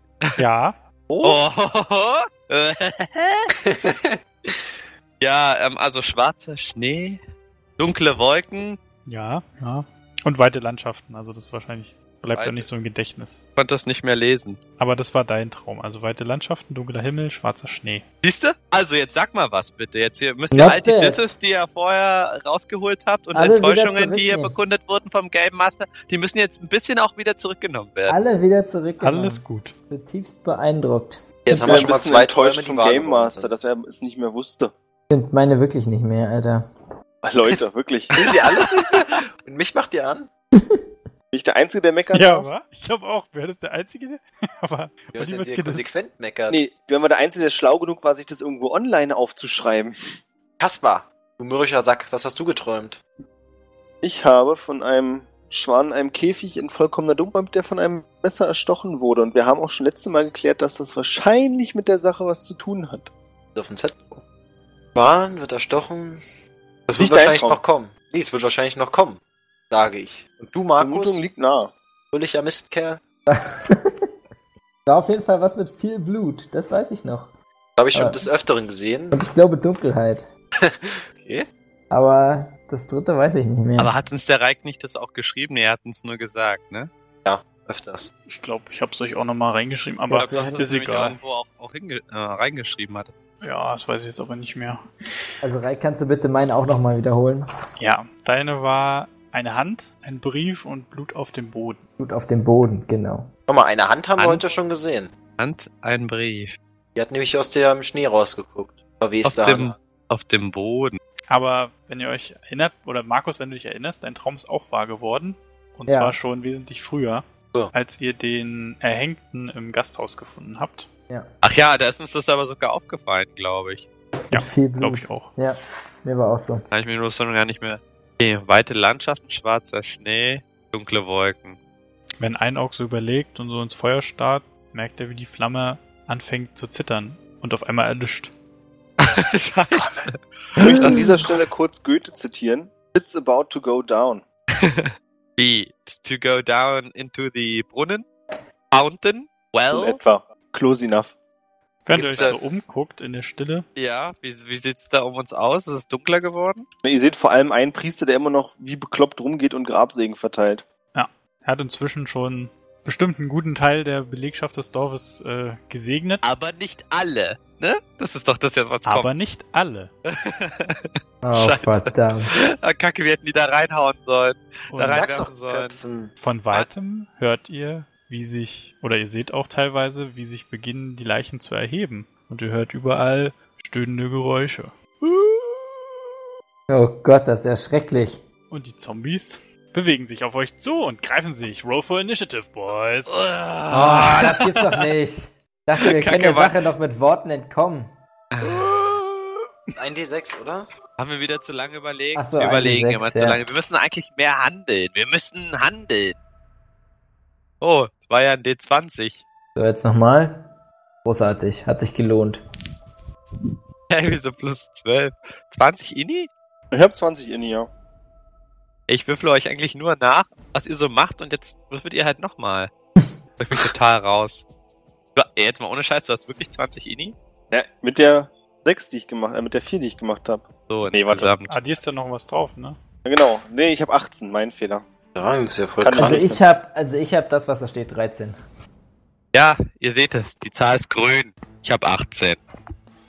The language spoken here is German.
Ja. Oh. ja, ähm, also schwarzer Schnee, dunkle Wolken. Ja. Ja. Und weite Landschaften. Also, das wahrscheinlich bleibt Weite- ja nicht so im Gedächtnis. Ich konnte das nicht mehr lesen. Aber das war dein Traum. Also, weite Landschaften, dunkler Himmel, schwarzer Schnee. Siehst du? Also jetzt sag mal was bitte. Jetzt hier müsst ihr Not all die bad. Disses, die ihr vorher rausgeholt habt und Alle wieder Enttäuschungen, die hier zurücknehmen. bekundet wurden vom Game Master, die müssen jetzt ein bisschen auch wieder zurückgenommen werden. Alle wieder zurückgenommen. Alles gut. Zutiefst beeindruckt. Jetzt Ich haben bin wir ein schon mal bisschen zwei Träume, enttäuscht die vom wahr Game geworden Master, sind. dass er es nicht mehr wusste. Sind meine wirklich nicht mehr, Alter. Leute, wirklich. Wisst ihr alles nicht mehr? Und mich macht ihr an? Bin ich der Einzige, der meckert? Ja, wa? ich glaube auch. Wer ist der Einzige? Aber Ja, Und sind wird hier gedas- konsequent meckert. Nee, wir waren der Einzige, der schlau genug war, sich das irgendwo online aufzuschreiben. Kaspar, du mürrischer Sack, was hast du geträumt? Ich habe von einem Schwan in einem Käfig in vollkommener Dunkelheit, der von einem Messer erstochen wurde. Und wir haben auch schon letzte Mal geklärt, dass das wahrscheinlich mit der Sache was zu tun hat. Auf dem Zettel. Bahn wird erstochen. Das Nicht wird dein wahrscheinlich Traum. noch kommen. Nee, es wird wahrscheinlich noch kommen, sage ich. Und du, Markus, Vermutung liegt nah. fröhlicher Mistkerl, War auf jeden Fall was mit viel Blut, das weiß ich noch. habe ich schon Ah. des Öfteren gesehen. Und ich glaube Dunkelheit. Okay. Aber das dritte weiß ich nicht mehr. Aber hat uns der Reik nicht das auch geschrieben? Nee, er hat uns nur gesagt, ne? Öfters. Ich glaube, ich habe es euch auch nochmal reingeschrieben. Aber du hast ist nämlich egal. irgendwo auch, auch hinge äh, reingeschrieben hat. ja, das weiß ich jetzt aber nicht mehr. also Raik, kannst du bitte meine auch nochmal wiederholen? Ja, deine war eine Hand, ein Brief und Blut auf dem Boden. Blut auf dem Boden, genau. Schau mal, eine Hand haben wir Hand? heute schon gesehen. Hand, ein Brief. Die hat nämlich aus dem Schnee rausgeguckt. Auf Verweste dem, Hand. auf dem Boden. Aber wenn ihr euch erinnert, oder Markus, wenn du dich erinnerst, dein Traum ist auch wahr geworden. Und Ja. zwar schon wesentlich früher, So. als ihr den Erhängten im Gasthaus gefunden habt. Ja. Ach ja, da ist uns das aber sogar aufgefallen, glaube ich. Ja, Mit viel Blut. Glaube ich auch. Ja, mir war auch so. Kann ich mir nur so gar nicht mehr. Okay, weite Landschaften, schwarzer Schnee, dunkle Wolken. Wenn ein Auge so überlegt und so ins Feuer starrt, merkt er, wie die Flamme anfängt zu zittern und auf einmal erlischt. Scheiße. Ich möchte an dieser Stelle kurz Goethe zitieren. It's about to go down. Wie? To go down into the Brunnen? Fountain? In Well? etwa. Close enough. Während Gibt's ihr euch da- so umguckt in der Stille, Ja, wie, wie sieht's da um uns aus? Ist es dunkler geworden? Ihr seht vor allem einen Priester, der immer noch wie bekloppt rumgeht und Grabsägen verteilt. er hat inzwischen schon bestimmt einen guten Teil der Belegschaft des Dorfes äh, gesegnet, Aber nicht alle, ne? Das ist doch das jetzt, was aber nicht alle. kommt. Oh, Scheiße. verdammt. Ah, Kacke, wir hätten die da reinhauen sollen. Und Da rein- Sag's reinwerfen doch, sollen. Köpfen. Von weitem hört ihr, wie sich, oder ihr seht auch teilweise, wie sich beginnen, die Leichen zu erheben. Und ihr hört überall stöhnende Geräusche. Oh Gott, das ist ja schrecklich. Und die Zombies bewegen sich auf euch zu und greifen sich. Roll for Initiative, Boys. Oh, das gibt's doch nicht. Ich dachte, wir Kacke, können der Mann. Sache noch mit Worten entkommen. Ein D6, oder? Haben wir wieder zu lange überlegt? Ach so, Überlegen 1D6, immer zu ja. lange. Wir müssen eigentlich mehr handeln. Wir müssen handeln. Oh, es war ja ein D20. So, jetzt nochmal. Großartig, hat sich gelohnt. Hey, wieso plus 12? 20 Ini? Ich habe 20 in hier. Ich würfle euch eigentlich nur nach, was ihr so macht und jetzt würfelt ihr halt nochmal. Ich bin total raus. Du, ey, jetzt mal ohne Scheiß, du hast wirklich 20 Ini? Ja, mit der 6, die ich gemacht äh, mit der 4, die ich gemacht habe. So, Nee, warte. insgesamt. Addierst Ah, ja noch was drauf, ne? Ja, genau. Nee, ich habe 18, mein Fehler. Sagen, das ist ja voll Kann krass. Also nicht ich habe also ich hab das, was da steht, 13. Ja, ihr seht es, die Zahl ist grün. Ich habe 18.